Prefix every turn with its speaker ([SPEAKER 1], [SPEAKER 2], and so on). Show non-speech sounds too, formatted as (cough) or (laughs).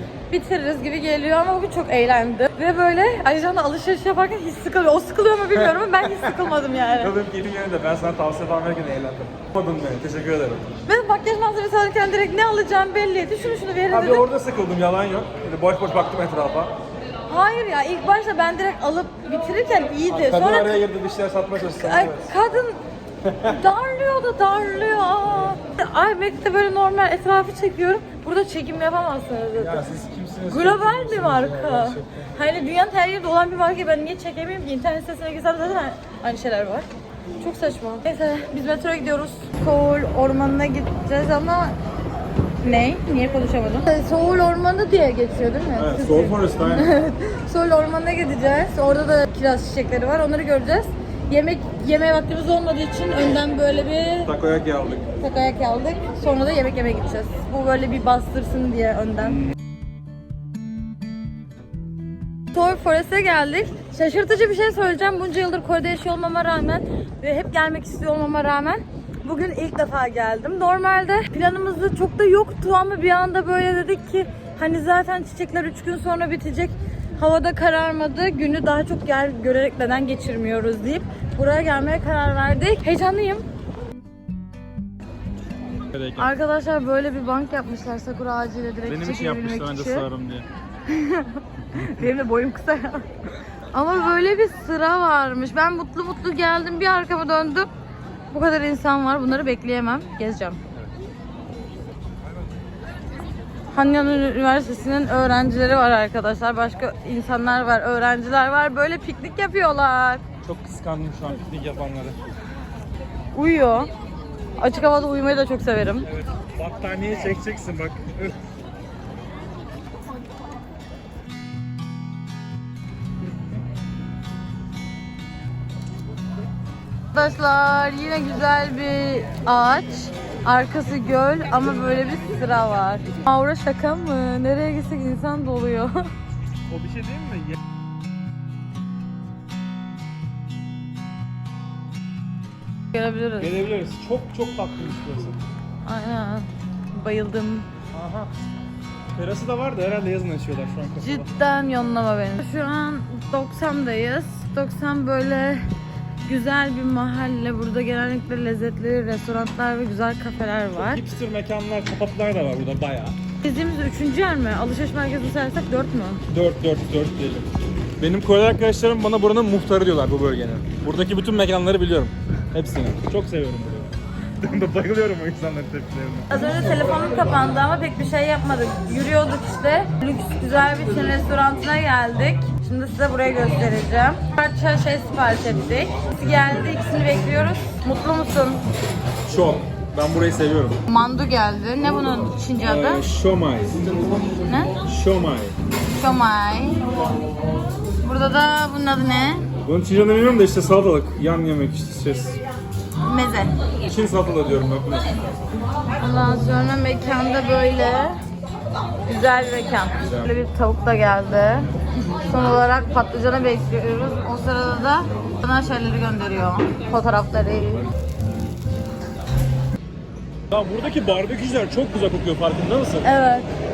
[SPEAKER 1] bitiririz gibi geliyor ama bugün çok eğlendi. Ve böyle Alican'la alışveriş yaparken hiç sıkılıyor. O sıkılıyor mu bilmiyorum ama ben hiç sıkılmadım yani.
[SPEAKER 2] Kadın gelin yerinde ben sana tavsiye falan verirken eğlendim. Yapmadın beni, teşekkür ederim.
[SPEAKER 1] Ben makyaj malzemesi alırken direkt ne alacağım belliydi. Şunu şunu verin
[SPEAKER 2] Abi
[SPEAKER 1] dedim.
[SPEAKER 2] orada sıkıldım, yalan yok. De boş boş baktım etrafa.
[SPEAKER 1] Hayır ya ilk başta ben direkt alıp bitirirken iyiydi.
[SPEAKER 2] Kadın
[SPEAKER 1] Sonra
[SPEAKER 2] araya girdi bir şeyler satmaya çalıştı.
[SPEAKER 1] Ay, kadın (laughs) darlıyor da darlıyor. Aa. Ay Mac'te böyle normal etrafı çekiyorum. Burada çekim yapamazsınız dedi.
[SPEAKER 2] Ya siz kimsiniz?
[SPEAKER 1] Global bir marka. Hani dünyanın her yerinde olan bir markayı ben niye çekemeyim ki? İnternet sitesine girsem zaten aynı şeyler var. Çok saçma. Neyse biz metroya gidiyoruz. Seoul ormanına gideceğiz ama ne? Niye konuşamadım? Seoul ormanı diye geçiyor değil mi?
[SPEAKER 2] Evet, Soul Forest aynen. (laughs)
[SPEAKER 1] Seoul ormanına gideceğiz. Orada da kiraz çiçekleri var. Onları göreceğiz. Yemek yemeye vaktimiz olmadığı için önden böyle bir
[SPEAKER 2] Takoyaki aldık.
[SPEAKER 1] tek ayak aldık. Sonra da yemek yemeye gideceğiz. Bu böyle bir bastırsın diye önden. Toy Forest'e geldik. Şaşırtıcı bir şey söyleyeceğim. Bunca yıldır Kore'de yaşıyor olmama rağmen ve hep gelmek istiyor olmama rağmen bugün ilk defa geldim. Normalde planımızda çok da yoktu ama bir anda böyle dedik ki hani zaten çiçekler 3 gün sonra bitecek. Havada kararmadı. Günü daha çok gel görerek neden geçirmiyoruz deyip buraya gelmeye karar verdik. Heyecanlıyım. Arkadaşlar böyle bir bank yapmışlar sakura ağacıyla direkt
[SPEAKER 2] Benim için
[SPEAKER 1] çekebilmek
[SPEAKER 2] yapmışlar
[SPEAKER 1] için.
[SPEAKER 2] sığarım diye. (laughs)
[SPEAKER 1] Benim de boyum kısa ya. Ama böyle bir sıra varmış. Ben mutlu mutlu geldim bir arkama döndüm. Bu kadar insan var. Bunları bekleyemem. Gezeceğim. Hanyang Üniversitesi'nin öğrencileri var arkadaşlar. Başka insanlar var, öğrenciler var. Böyle piknik yapıyorlar.
[SPEAKER 2] Çok kıskandım şu an piknik yapanları.
[SPEAKER 1] Uyuyor. Açık havada uyumayı da çok severim.
[SPEAKER 2] Evet. Battaniye çekeceksin bak.
[SPEAKER 1] Arkadaşlar yine güzel bir ağaç. Arkası göl ama böyle bir sıra var. Aura şaka mı? Nereye gitsek insan doluyor.
[SPEAKER 2] O bir şey değil mi?
[SPEAKER 1] Görebiliriz.
[SPEAKER 2] Gelebiliriz. Çok çok tatlıymış burası.
[SPEAKER 1] Aynen. Bayıldım.
[SPEAKER 2] Aha. Terası da var da herhalde yazın açıyorlar şu an kasada.
[SPEAKER 1] Cidden yonlama beni. Şu an 90'dayız. 90 böyle güzel bir mahalle. Burada genellikle lezzetli restoranlar ve güzel kafeler var.
[SPEAKER 2] Hipster mekanlar, kapaklar da var burada bayağı.
[SPEAKER 1] Bizim üçüncü yer mi? Alışveriş merkezini sayarsak 4 mü?
[SPEAKER 2] 4 4 4 diyelim. Benim Koreli arkadaşlarım bana buranın muhtarı diyorlar bu bölgenin. Buradaki bütün mekanları biliyorum. Hepsini. Çok seviyorum burayı. (laughs) Ben de bayılıyorum o insanların tepkilerine.
[SPEAKER 1] Az önce telefonum kapandı ama pek bir şey yapmadık. Yürüyorduk işte. Lüks güzel bir Çin restoranına geldik. Şimdi size burayı göstereceğim. Parça şey sipariş ettik. Geldi, ikisini bekliyoruz. Mutlu musun?
[SPEAKER 2] Çok. Ben burayı seviyorum.
[SPEAKER 1] Mandu geldi. Ne bunun Çince adı?
[SPEAKER 2] Ee, Şomay.
[SPEAKER 1] Ne?
[SPEAKER 2] Şomay.
[SPEAKER 1] Şomay. Burada da bunun adı ne?
[SPEAKER 2] Bunun Çince'den bilmiyorum da işte salatalık. Yan yemek işte. Şey,
[SPEAKER 1] Meze.
[SPEAKER 2] Çin salatalığı diyorum ben. buna.
[SPEAKER 1] Ondan sonra mekanda böyle güzel bir mekan. Böyle bir tavuk da geldi. Son olarak patlıcanı bekliyoruz. O sırada da bana şeyleri gönderiyor. Fotoğrafları.
[SPEAKER 2] Ya buradaki barbekücüler çok güzel kokuyor farkında mısın?
[SPEAKER 1] Evet.